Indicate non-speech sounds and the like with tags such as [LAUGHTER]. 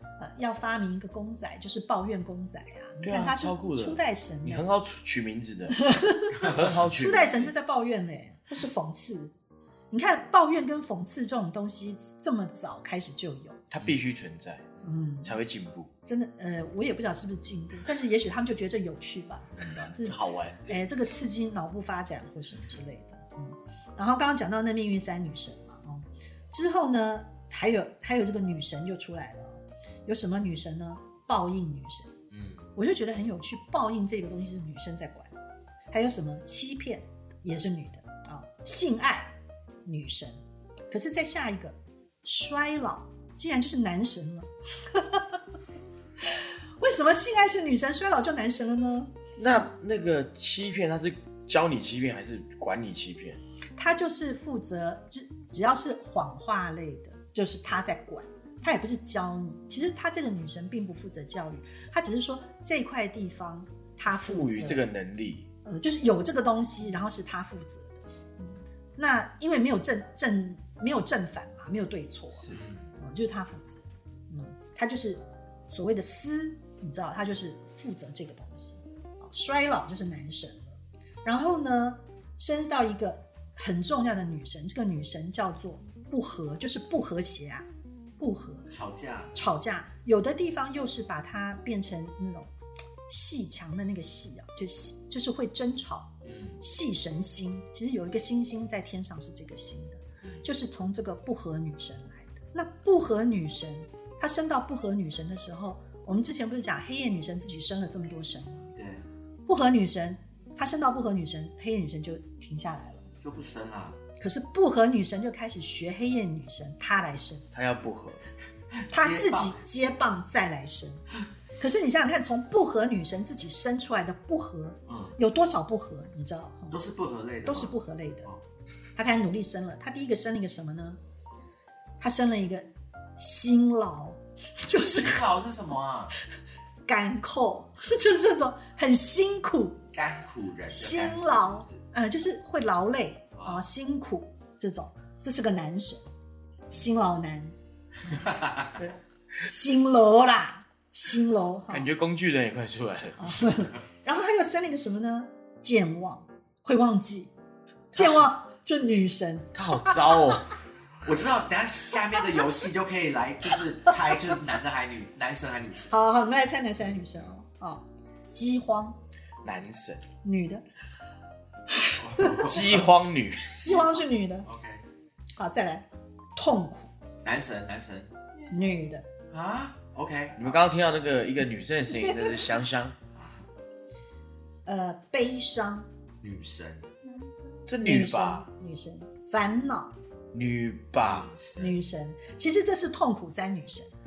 呃要发明一个公仔，就是抱怨公仔啊。你看他是初代神呢，你很好取取名字的，[LAUGHS] 很好取。初代神就在抱怨嘞，或是讽刺。你看抱怨跟讽刺这种东西这么早开始就有，它必须存在，嗯，才会进步，真的呃我也不知道是不是进步，但是也许他们就觉得这有趣吧，[LAUGHS] 这是好玩。哎，这个刺激脑部发展或什么之类的，嗯。然后刚刚讲到那命运三女神之后呢，还有还有这个女神就出来了，有什么女神呢？报应女神，嗯，我就觉得很有趣，报应这个东西是女生在管的，还有什么欺骗也是女的啊、性爱女神，可是再下一个衰老竟然就是男神了，[LAUGHS] 为什么性爱是女神，衰老就男神了呢？那那个欺骗，他是教你欺骗还是管你欺骗？他就是负责，只只要是谎话类的，就是他在管，他也不是教你。其实他这个女神并不负责教育，他只是说这块地方他赋予这个能力，呃，就是有这个东西，然后是他负责的。嗯，那因为没有正正没有正反嘛，没有对错，是嗯，就是他负责。嗯，他就是所谓的司，你知道，他就是负责这个东西。哦衰老就是男神了。然后呢，升到一个很重要的女神，这个女神叫做不和，就是不和谐啊，不和。吵架，吵架，有的地方又是把它变成那种戏强的那个戏啊，就戏就是会争吵，嗯戏神星。其实有一个星星在天上是这个星的，嗯就是从这个不和女神来的。那不和女神，她升到不和女神的时候，我们之前不是讲黑夜女神自己生了这么多神吗？对，不和女神，她升到不和女神，黑夜女神就停下来了。就不生了，可是不和女神就开始学黑夜女神，她来生。她要不和，[LAUGHS] 她自己接棒再来生。可是你想想看，从不和女神自己生出来的不和嗯，有多少不和？你知道？都是不和类的，都是不和类的哦。他开始努力生了，他第一个生了一个什么呢？他生了一个辛劳，[LAUGHS] 就是辛劳是什么啊？[LAUGHS] 干扣，就是这种很辛苦、甘苦人的辛劳呃，就是会劳累啊、哦辛苦这种。这是个男神，辛劳男，[LAUGHS] 对辛劳啦，辛劳。感觉工具人也快出来了。啊，[LAUGHS] 然后他又生了一个什么呢？健忘，会忘记，健忘 [LAUGHS] 就女神。他好糟哦，我知道，等下下面的游戏就可以来，就是猜，就是男的还女，男生还女神。好好，我们来猜男神还是女神哦。哦，饥荒，男神，女的，[LAUGHS] 饥荒女，饥荒是女的。OK，好，再来，痛苦，男神，男神。女的。啊，OK，你们刚刚听到那个一个女生的声音，那是香香，呃，悲伤，女神，这女吧，生，女神，烦恼，女吧，女神，女神。其实这是痛苦三女神。